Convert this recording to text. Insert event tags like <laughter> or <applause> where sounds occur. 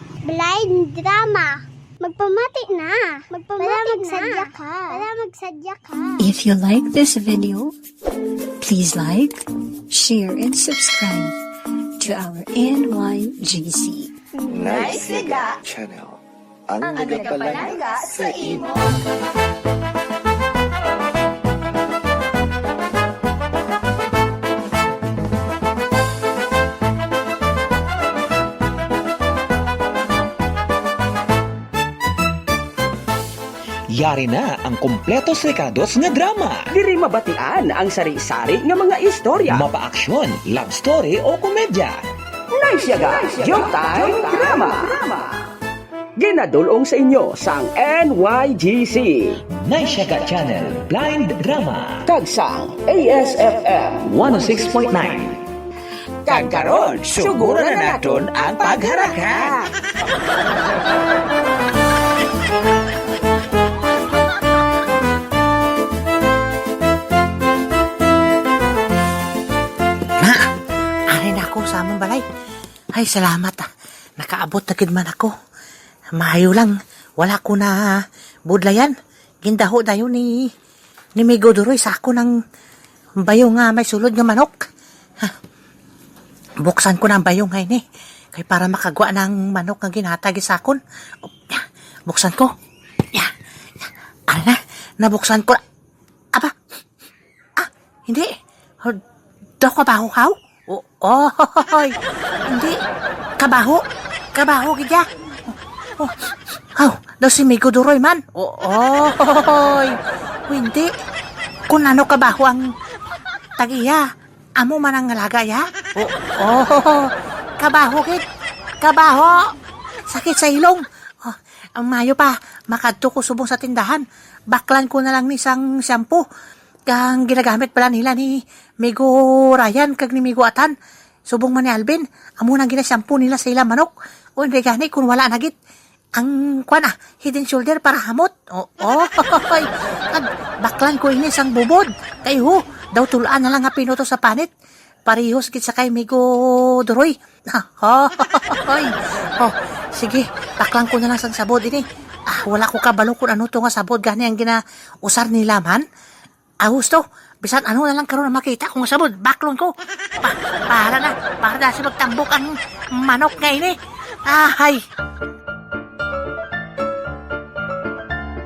Blind Drama. Magpamati na. Magpamati Para magsadya ka. Para magsadya ka. If you like this video, please like, share, and subscribe to our NYGC. Channel. Ang nagapalaga sa imo. Yari na ang kompletos rekados nga drama. Diri mabatian ang sari-sari nga mga istorya. Mapa-aksyon, love story o komedya. Naisyaga, Showtime Drama. Ginadulong sa inyo sang NYGC. Naisyaga Channel Blind Drama Kagsang ASFM 106.9 Kagkaroon, suguro na naton ang pagharaka. <laughs> Ay, salamat ah. Nakaabot na man ako. Mahayo lang, wala ko na budlayan. Gindaho dayo ni ni Migo sa ako ng bayo nga may sulod nga manok. Ha, Buksan ko ang bayo ngayon eh. Kay para makagwa ng manok nga ginatagi sa akon. Buksan ko. Ya. Ano na, nabuksan ko. Aba, ah, hindi. Oh, Do kabaho haw? Oh, oy, hindi. Kabaho. Kabaho, gidya. Oh, oh, daw si Migo Duroy man. O, oy, hindi. Kung ano kabaho ang tagiya, amo man ang ngalaga ya. O, oh, kabaho, gid. Kabaho. Sakit sa ilong. Oh, mayo pa, makadto ko subong sa tindahan. Baklan ko na lang ni isang shampoo. Kang ginagamit pala nila ni Migo Ryan kag ni Migo Atan. Subong man ni Alvin, amo nang ginasampo nila sa ilang manok. O hindi gani kung wala nagit. Ang kwan ah, hidden shoulder para hamot. O, oh, <laughs> kag baklan ko ini sang bubod. Kay ho, daw tulaan na lang nga pinuto sa panit. Parehos git sa kay Migo Duroy. <laughs> Ha, hoy. Oh, sige, baklan ko na lang sang sabod ini. Ah, wala ko kabalo kung ano to nga sabod gani ang ginausar nila man. Ah, gusto. Bisan ano na lang karon makita kung sabod, baklon ko. Pa, para na, para na si magtambok ang manok nga ini. Ahay.